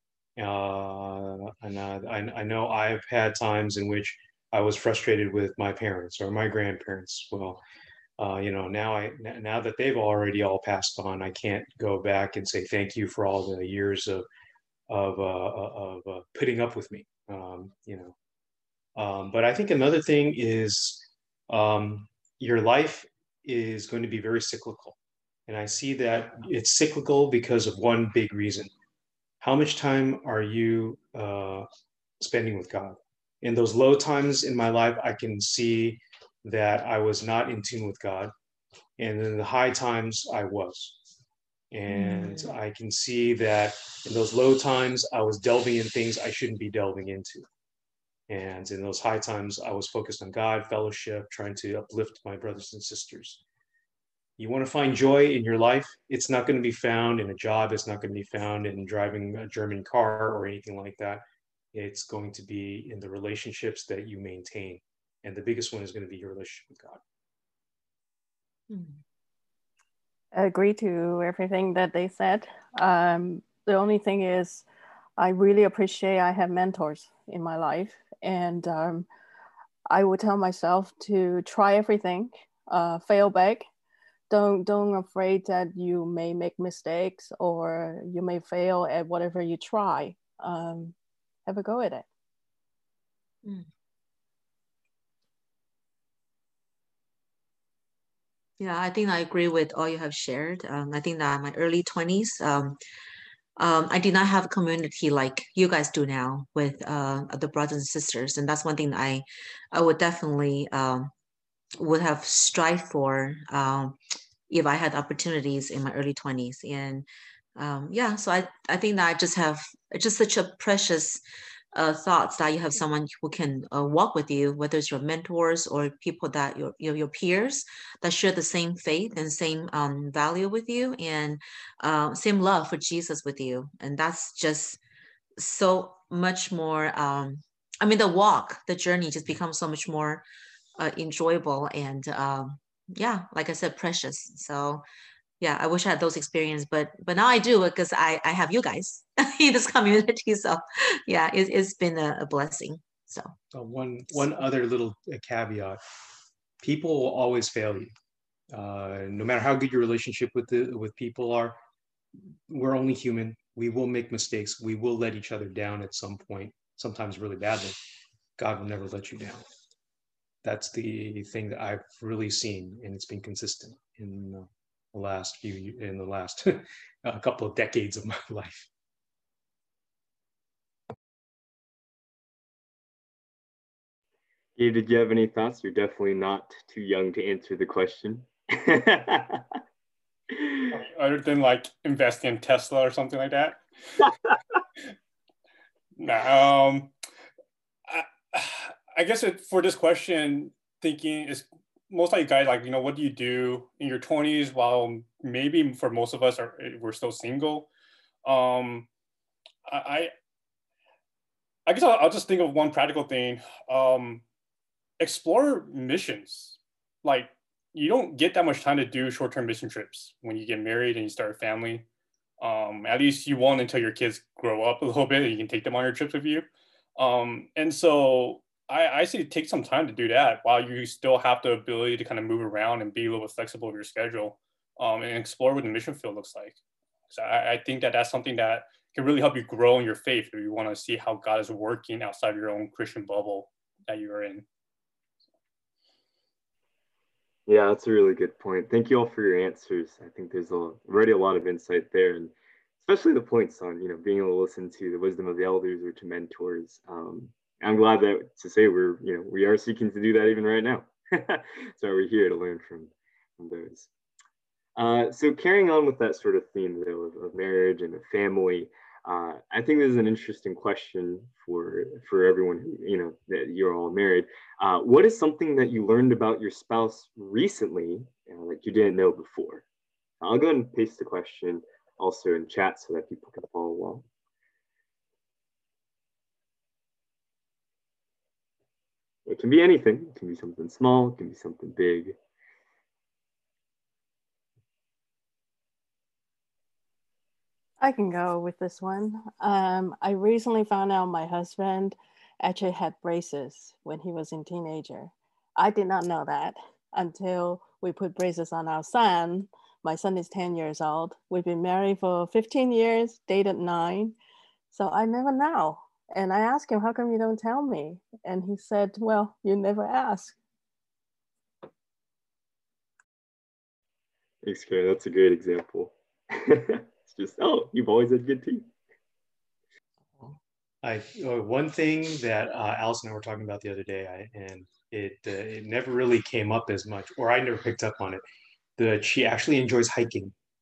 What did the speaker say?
Uh, and uh, I, I, know I've had times in which I was frustrated with my parents or my grandparents. Well, uh, you know, now I now that they've already all passed on, I can't go back and say thank you for all the years of of uh, of putting up with me. Um, you know, um, but I think another thing is um, your life is going to be very cyclical. And I see that it's cyclical because of one big reason. How much time are you uh, spending with God? In those low times in my life, I can see that I was not in tune with God. And in the high times, I was. And mm. I can see that in those low times, I was delving in things I shouldn't be delving into. And in those high times, I was focused on God, fellowship, trying to uplift my brothers and sisters. You want to find joy in your life? It's not going to be found in a job. It's not going to be found in driving a German car or anything like that. It's going to be in the relationships that you maintain. And the biggest one is going to be your relationship with God. Hmm. I agree to everything that they said. Um, the only thing is, I really appreciate I have mentors in my life and um, I would tell myself to try everything, uh, fail back. Don't don't afraid that you may make mistakes or you may fail at whatever you try. Um, have a go at it. Mm. Yeah, I think I agree with all you have shared. Um, I think that in my early 20s, um, um, I did not have a community like you guys do now with uh, the brothers and sisters, and that's one thing I I would definitely um, would have strived for um, if I had opportunities in my early twenties. And um, yeah, so I I think that I just have just such a precious uh, thoughts that you have someone who can uh, walk with you, whether it's your mentors or people that your, your, your peers that share the same faith and same um, value with you and uh, same love for Jesus with you. And that's just so much more. Um, I mean, the walk, the journey just becomes so much more uh, enjoyable and um, yeah, like I said, precious. So yeah i wish i had those experience but but now i do because i i have you guys in this community. So yeah it, has been a, a, blessing. So. Uh, one one other little uh, caveat. People will always fail you. Uh, no matter how good your relationship with the with people are we're only human. We will make mistakes. We will let each other down at some point sometimes really badly. God will never let you down that's the thing that i've really seen and it's been consistent in the last few in the last a couple of decades of my life. Gabe, did you have any thoughts? You're definitely not too young to answer the question. Other than like investing in Tesla or something like that. no, um, I, I guess it, for this question, thinking is most like guys like you know what do you do in your 20s while maybe for most of us are we're still single um I, I guess I'll, I'll, just think of one practical thing. Um, explore missions. Like you don't get that much time to do short-term mission trips when you get married and you start a family. Um, at least you won't until your kids grow up a little bit and you can take them on your trips with you. Um, and so I, I say take some time to do that while you still have the ability to kind of move around and be a little bit flexible with your schedule um, and explore what the mission field looks like. So I, I think that that's something that can really help you grow in your faith if you want to see how God is working outside of your own Christian bubble that you're in. Yeah, that's a really good point. Thank you all for your answers. I think there's a, already a lot of insight there, and especially the points on you know being able to listen to the wisdom of the elders or to mentors. Um, I'm glad that to say we're you know we are seeking to do that even right now. so we're here to learn from from those. Uh, so carrying on with that sort of theme though of, of marriage and a family, uh, I think this is an interesting question for for everyone who you know that you're all married. Uh, what is something that you learned about your spouse recently uh, that you didn't know before? I'll go and paste the question also in chat so that people can follow along. Can be anything. It can be something small. It can be something big. I can go with this one. Um, I recently found out my husband actually had braces when he was a teenager. I did not know that until we put braces on our son. My son is 10 years old. We've been married for 15 years, dated nine. So I never know. And I asked him, How come you don't tell me? And he said, Well, you never ask. Thanks, Karen. That's a great example. It's just, oh, you've always had good teeth. I uh, one thing that uh, Alice and I were talking about the other day, I, and it uh, it never really came up as much, or I never picked up on it. That she actually enjoys hiking,